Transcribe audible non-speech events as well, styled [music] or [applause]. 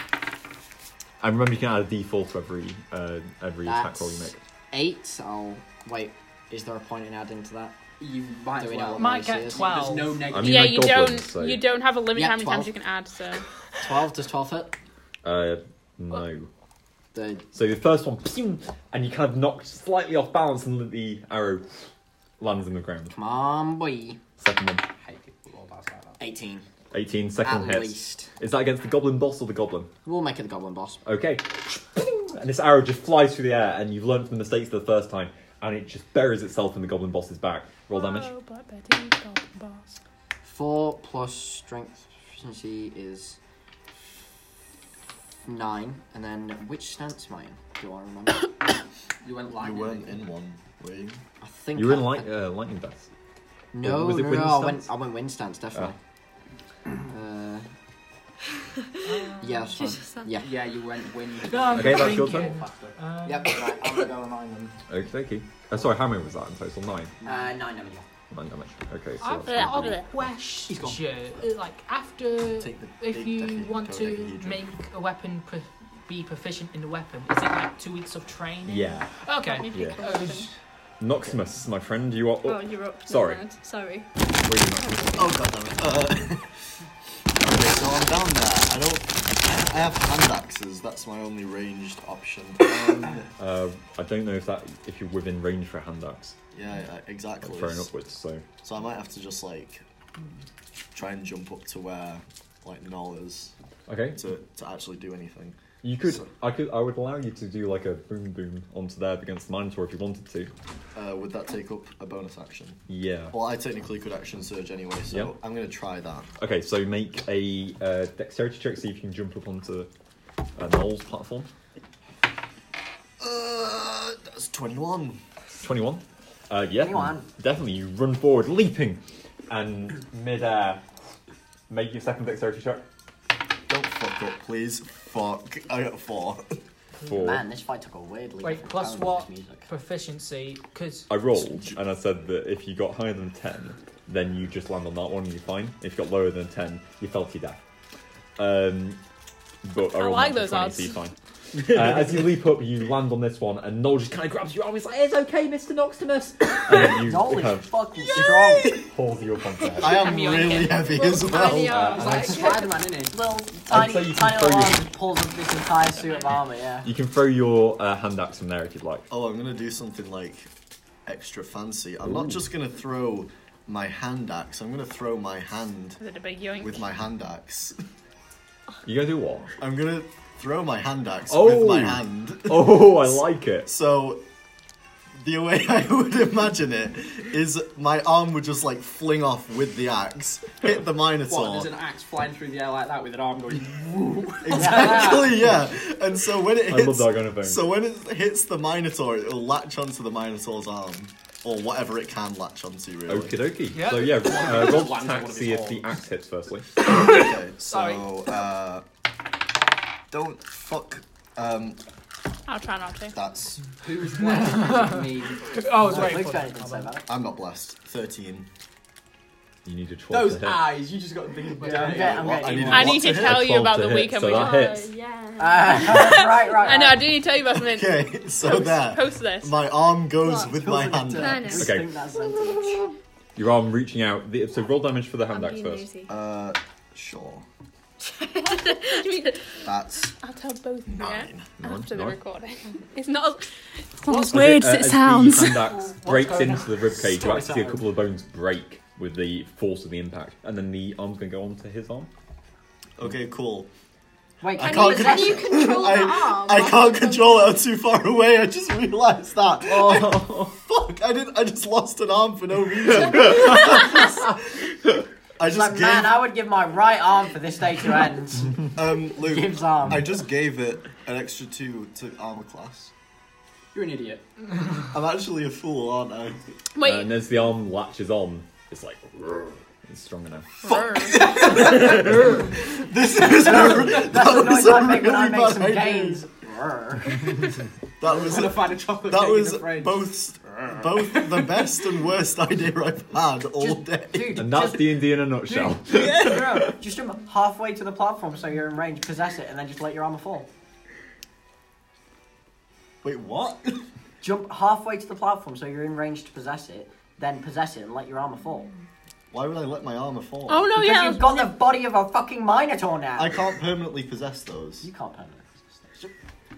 And remember, you can add a D4 to every uh, every attack roll you That's make. Eight. So I'll wait. Is there a point in adding to that? You might Do as we know well. what Might my AC get is? 12. There's no negative. I mean, yeah, like you goblins, don't so- you don't have a limit Yeah, how many 12. times you can add, so Twelve. Does twelve hit? Uh, no. The So the first one, pew, and you kind of knocked slightly off balance, and the arrow lands in the ground. come on, Um, boy. Second one, I hate people who roll dice like that. Eighteen. 18, second At hit. least. Is that against the goblin boss or the goblin? We'll make it the goblin boss. Okay. And this arrow just flies through the air, and you've learned from the mistakes of the first time, and it just buries itself in the goblin boss's back. Roll damage. Oh, but Betty, goblin boss. Four plus strength efficiency is nine. And then which stance am I in? Do I remember? You went You lightning. weren't in one, were you? I think You're I- in light, uh, lightning death. No, was it no, wind no. I stance? went. I went wind stance definitely. Uh, yeah, that's fine. Yeah. Yeah, you went win. Okay, that's your turn. Um, Yep. Right, I'm gonna go remind them. Okay, thank Uh, sorry, how many was that in total? Nine. Uh, nine damage. Nine damage. Okay, so I've that's fine. got Bleh, a bleh. question. gone. Uh, Like after, Take the if big you deca- want to dodecahedron. make a weapon pro- be proficient in the weapon, is it like two weeks of training? Yeah. Okay. Yeah. Uh, Noximus, my friend, you are up. Oh, you're up. Sorry. Never mind. Sorry. Were you Noximus? Oh god damn it. Uh, [laughs] okay, so I'm down there. I don't. I have hand axes. That's my only ranged option. [coughs] Um, Uh, I don't know if that if you're within range for a hand axe, yeah, yeah, exactly. like thrown upwards. So So I might have to just like try and jump up to where like Null is okay, to, to actually do anything. you could So- I could I would allow you to do like a boom boom onto there against the Minotaur if you wanted to. Uh, would that take up a bonus action? Yeah. Well, I technically could action surge anyway, so Yeah. I'm gonna try that. Okay, so make a uh, dexterity check see if you can jump up onto uh, Noel's platform. Uh, that's 21. Twenty-one. Uh, yeah, 21. definitely. You run forward, leaping, and midair. Make your second dexterity check. Don't fuck up, please. Fuck. I got four. Four. Man, this fight took a weirdly. wait, different plus turn with what this music. proficiency? Because I rolled and I said that if you got higher than 10, then you just land on that one and you're fine. If you got lower than 10, you fell to your death. Um, but I, I rolled like natural those 20, odds. So you're fine. Uh, as you leap up, you land on this one, and Noel just kind of grabs your arm. He's like, "It's okay, Mister Noximus." And then you Noel kind is of fucking strong. pulls you up onto the head. I am Heavy on really him. heavy as well. Uh, and Spider-Man, innit? Little say tiny, you can tiny throw little your- arm pulls up this entire suit of armor. Yeah. you can throw your uh, hand axe from there if you'd like. Oh, I'm gonna do something like extra fancy. I'm not just gonna throw my hand axe. I'm gonna throw my hand Is it a big yoink? with my hand axe. You gonna do what? I'm gonna throw my hand axe Oh. with my hand. [laughs] Oh, I like it. So the way [laughs] I would imagine it is my arm would just like fling off with the axe, hit the What? There's minotaur. an axe flying through the air like that with an arm going. [laughs] Exactly, yeah. And so when it I hits love that kind of thing. So when it hits the minotaur, it'll latch onto the minotaur's arm. Or whatever it can latch onto, really. Okie dokie. Yeah. So yeah, uh, roll to Lands on one attack. of See his if the axe hits firstly. Okay, [laughs] Sorry. so uh, don't fuck. Um, I'll try not to. that's Who was left? Me. oh, it's No, very Luke's got funny. anything to say about it. I'm not blessed. Thirteen. You need a twelve Those to hit. eyes. You just got the thing. I'm getting, I'm What? getting. I emails. I What need to to hit? tell you 12 about to the hit, weekend so we that got. hits. Uh, yeah. Ah, right, right. I know, I right. do need to tell you about something. Okay, so Post, there. post this. My arm goes What? with my hand. I know. Okay. We think that's sentence. Your arm reaching out. The, so roll damage for the hand axe first. Uh, sure. That's I'll tell both of you Nine. after the Nine. recording. It's not as, it's not What's as weird as it sounds. uh, The Andax breaks going into the ribcage, you Sorry, actually see a Sam. couple of bones break with the force of the impact, and then the arm's going to go onto his arm. okay. Cool. Wait, I can can't you- control. you control the I, arm? I can't control it. I'm too far away. I just realised [laughs] that. Oh fuck! I did. not I just lost an arm for [laughs] no reason. I just Like, gave man, I would give my right arm for this day to end. [laughs] um Luke. Gives arm. I just gave it an extra two to armor class. You're an [laughs] idiot. I'm actually a fool, aren't I? Wait, Uh, And as the arm latches on, it's like, it's stronger now. This is [laughs] a, that That's the was noise a I really make when I bad make some idea. gains. Rrr. That was Gonna a, find a chocolate that cake was in the fridge. both both the best and worst idea I've had all Just- day. Dude, And that's just, D and D in a nutshell. [laughs] [laughs] dude, bro, just jump halfway to the platform so you're in range, possess it, and then just let your armor fall. Wait, what? Jump halfway to the platform so you're in range to possess it, then possess it and let your armor fall. Why would I let my armor fall? oh no, Because yeah, you've got the body of a fucking minotaur now. I can't permanently possess those. You can't permanently possess that. Just-